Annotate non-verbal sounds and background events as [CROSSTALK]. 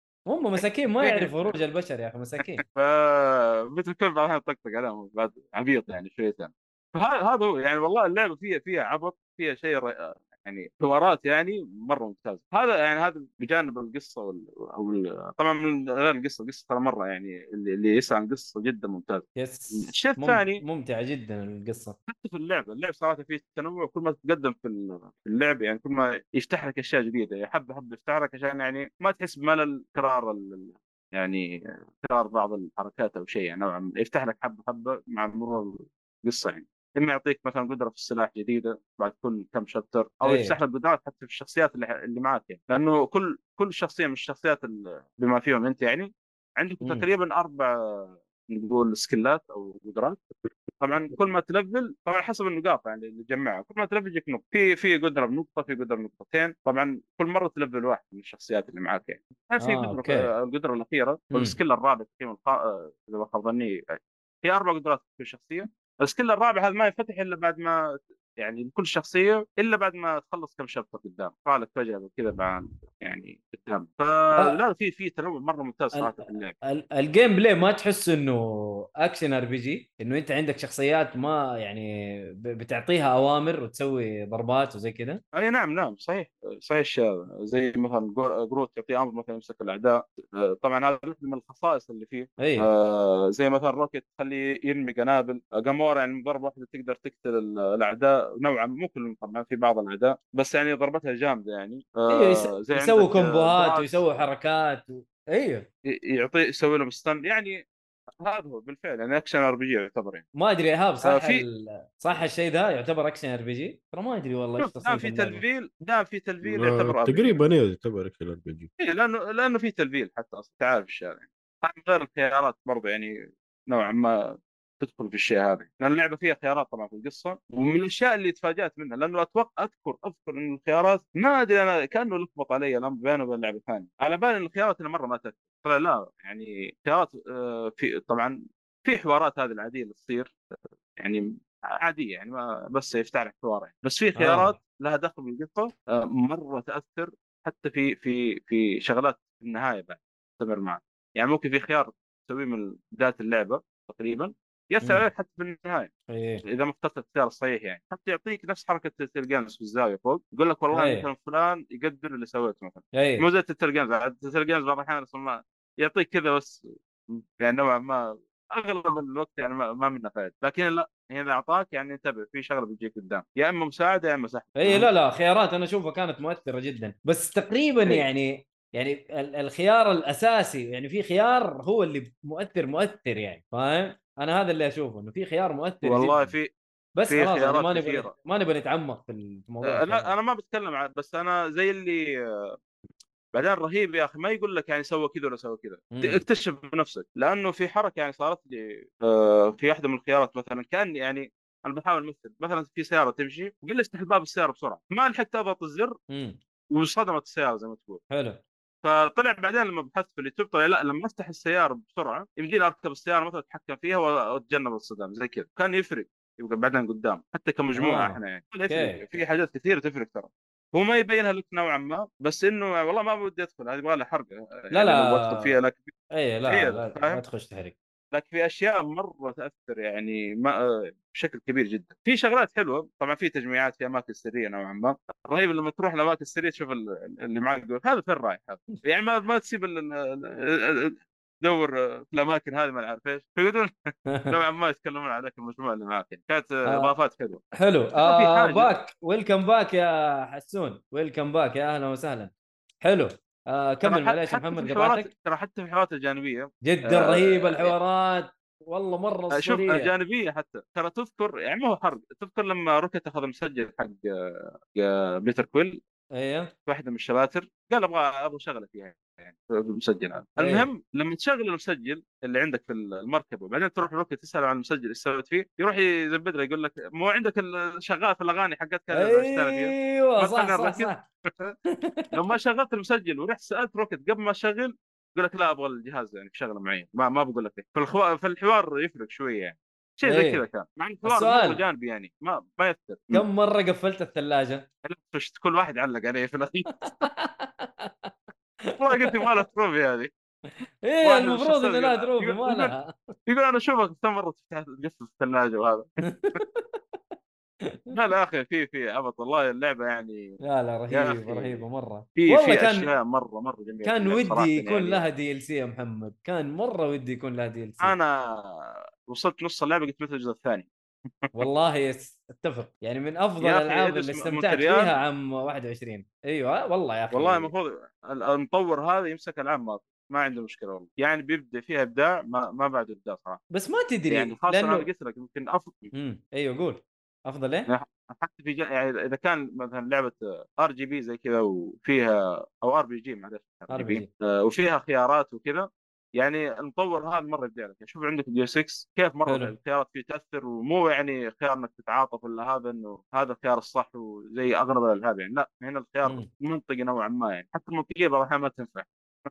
هم مساكين ما إيه. يعرفوا فروج البشر يا أخي مساكين [LAUGHS] ف بيتر كويل بعض طقطق عليهم بعد عبيط يعني شويتين فهذا هذا هو يعني والله اللعبة فيها فيها عبط فيها شيء يعني حوارات يعني مرة ممتازة. هذا يعني هذا بجانب القصة وال... أو ال... طبعا من غير القصة القصة ترى مرة يعني اللي, اللي يسعى عن قصة جدا ممتازة. يس الشيء مم- الثاني ممتعة جدا القصة. حتى في اللعبه اللعبه صراحة فيه تنوع. كل ما تتقدم في ال- في اللعب يعني كل ما يفتح لك أشياء جديدة. يعني حبه حبه يفتح لك عشان يعني ما تحس بملل تكرار ال- ال- يعني تكرار بعض الحركات أو شيء يعني نوعا ما. يفتح لك حبه حبه مع مرور القصة يعني. اما يعطيك مثلا قدرة في السلاح جديدة بعد كل كم شابتر أو إيه. يفتح لك قدرات حتى في الشخصيات اللي, اللي معك يعني. لأنه كل كل شخصية من الشخصيات اللي بما فيهم أنت يعني عندك مم. تقريبا أربع نقول سكيلات أو قدرات. طبعا كل ما تلفل طبعا حسب النقاط يعني اللي تجمعها كل ما تلفل يجيك نقطة. في في قدرة بنقطة في قدرة بنقطتين. طبعا كل مرة تلفل واحد من الشخصيات اللي معاك يعني. في آه، قدرة القدرة الأخيرة مم. والسكيل الرابع تقريبا إذا ما خاب ظني هي أربع قدرات في الشخصيه السكيل الرابع هذا ما ينفتح إلا بعد ما يعني لكل شخصية إلا بعد ما تخلص كم شابتر قدام. لك فجأة كذا بعد يعني قدام. فلا في في تنوع مرة ممتاز صراحة في اللعب. ال- الجيم بلاي ما تحس إنه اكشن ار بي جي إنه أنت عندك شخصيات ما يعني بتعطيها أوامر وتسوي ضربات وزي كذا أي نعم نعم صحيح صحيح الشيء زي مثلا جروت يعطي أمر مثلا يمسك الأعداء. آه، طبعا هذا من الخصائص اللي فيه. اي آه زي مثلا روكيت تخليه يرمي قنابل. آه، جامورا يعني ضربه واحدة تقدر تقتل ال- الأعداء. نوعا ما مو كلهم طبعا في بعض الأعداء بس يعني ضربتها جامدة يعني. آه أيوه يسوي آه، كومبوهات ويسوي حركات و... أيوه يعطي يسوي لهم ستان يعني هذا هو بالفعل يعني اكشن ار بي جي يعتبر يعني. ما أدري ايهاب آه، صح في- ال... صح الشيء ذا يعتبر اكشن ار بي جي ترى ما أدري والله إيش دام في. تلفيل دام في تلفيل يعتبر آه،. تقريبا أيوه يعتبر اكشن ار بي جي إيه لأنه لأنه في تلفيل حتى أصلا انت عارف الشارع. طبعا غير الخيارات برضه يعني نوعا ما. تدخل في الشيء هذا. لأن اللعبة فيها خيارات طبعا في القصة ومن الأشياء اللي تفاجأت منها لأنه أتوقع أذكر أذكر إن الخيارات ما أدري أنا كأنه لخبط علي الامر بينه وبين لعبة ثانية. على بالي إن الخيارات اللي مرة ما تذكر طلع لا يعني خيارات آه، في طبعا في حوارات هذه العادية اللي تصير آه، يعني عادية يعني ما بس يفتح لك حوار يعني. بس في خيارات لها دخل بالقصة آه، مرة تأثر حتى في في في شغلات في النهاية بعد تستمر معك. يعني ممكن في خيار تسويه من بداية اللعبة تقريبا مم. عليك حتى في النهايه إيه. إذا ما اخترت الخيار الصحيح يعني. حتى يعطيك نفس حركة التلجانس في الزاويه فوق يقول لك والله إيه. مثلا فلان يقدر اللي سويته مثلا. مو إيه زي التلجانس التلجانس بعض الأحيان أصلاً ما يعطيك كذا بس يعني نوعا ما أغلب الوقت يعني ما, منه فائده لكن لا هنا أعطاك يعني انتبه في شغلة بتجيك قدام. يا إما مساعدة يا إما سحب. اي لا لا خيارات أنا أشوفها كانت مؤثرة جدا. بس تقريبا إيه. يعني يعني ال- الخيار الأساسي يعني في خيار هو اللي مؤثر مؤثر يعني فاهم؟ أنا هذا اللي أشوفه إنه في خيار مؤثر والله. في بس في خلاص يعني خيارات ما نبغى. ما نبغى نتعمق في الموضوع الخيارات. لا أنا ما بتكلم عن بس أنا زي اللي آه، بعدين رهيب يا أخي ما يقول لك يعني سوى كذا ولا سوى كذا. اكتشف بنفسك لأنه في حركة يعني صارت لي آه، في واحدة من الخيارات مثلا كأن يعني أنا بحاول امثل مثلا في سيارة تمشي وقل لي افتح باب السيارة بسرعة ما لحقت أضغط الزر مم. وانصدمت السيارة زي ما تقول حلو فطلع بعدين لما بحثت في اليوتيوب طلع لا لما افتح السيارة بسرعة يمديني أركب السيارة مثلا أتحكم فيها وأتجنب الصدام زي كذا كان يفرق يبقى بعدين قدام حتى كمجموعة آه. إحنا يعني. يفرق في حاجات كثيرة تفرق ترى هو ما يبينها لك نوعا ما بس إنه والله ما بدي أدخل هذه يبغى لها حرق لا لا. لو ادخل فيها لكن اي لا لا, فاهم؟ لا تخش تحرق لكن في أشياء مرة تأثر يعني ما بشكل كبير جدا. في شغلات حلوة طبعا في تجميعات في أماكن سرية نوعا ما. رهيب لما تروح الأماكن السرية تشوف ال- اللي معك يقول هذا فين رايح هذا؟ يعني ما ما تسيب تدور في الأماكن هذه ما اعرف إيش. فيقولون [LAUGHS] نوعا ما يتكلمون عليك المجموعة اللي معك يعني. كانت آه. إضافات حلوة. حلو. آه. باك. ويلكم باك يا حسون. ويلكم باك يا أهلا وسهلا. حلو. آه كمل معليش محمد قطعتك. ترى حتى في الحوارات الجانبية جدا آه، رهيبة الحوارات. والله مرة شوف اسطوريه جانبية حتى. ترى تذكر يعني ما هو حرق تذكر لما روكيت أخذ المسجل حق آه، بيتر كويل. أيوه. واحدة من الشباتر. قال أبغى أبغى شغلة فيها. يعني. في المسجل هذا إيه. المهم لما تشغل المسجل اللي عندك في المركبة وبعدين تروح روكيت تسأل عن المسجل إيش سويت فيه يروح يزبد له يقول لك مو عندك ال- شغال في الأغاني حقتك أيوه صح صح نركز. صح. [LAUGHS] لما شغلت المسجل ورحت سألت روكيت قبل ما أشغل يقول لك لا أبغى الجهاز يعني بشغله معين ما ما بقول لك فالخوا... فالحوار يفرق شوية يعني. شيء زي إيه. كذا كان. مع الحوار جانبي يعني ما ما يثر كم مرة قفلت الثلاجة؟ [LAUGHS] كل واحد علق عليه في الأخير. [LAUGHS] والله قلت ما لها تروفي هذه. [LAUGHS] إيه المفروض إنه قال- تروفي ما لها يقول أنا أشوفك كم مره تفتح تقفل الثلاجة وهذا. [LAUGHS] لا لا أخي في في عبط. والله اللعبة يعني لا لا رهيبة. رهيبة مرة. في والله في كان أشياء مره مرة جميلة. كان ودي يكون يعني. لها دي ال سي يا محمد. كان مرة ودي يكون لها دي ال سي أنا وصلت نص اللعبة قلت متى الجزء الثاني. والله أتفق يعني من أفضل أخي الألعاب اللي استمتعت. فيها عام 21 أيوه والله يا أخي والله المفروض ال- المطور هذا يمسك ألعاب ما ما عنده مشكلة والله يعني بيبدأ فيها إبداع ما ما بعد إبداع صراحة بس ما تدري يعني خاصة أنا لأنه قلت لك يمكن أفضل امم أيوه قول أفضل إيه؟ حتى في. يعني إذا كان مثلا لعبة آر جي بي زي كذا وفيها أو آر بي جي معلش RPG. آه، وفيها خيارات وكذا يعني المطور هذا مرة يبدع لك يعني شوف عندك ديو 6 كيف مرة حلو. الخيارات فيه تأثر ومو يعني خيار إنك تتعاطف ولا هذا إنه هذا الخيار الصح وزي أغلب الألعاب يعني. لا هنا الخيار مم. منطقي نوعا ما يعني. حتى المنطقية بعض الأحيان ما تنفع.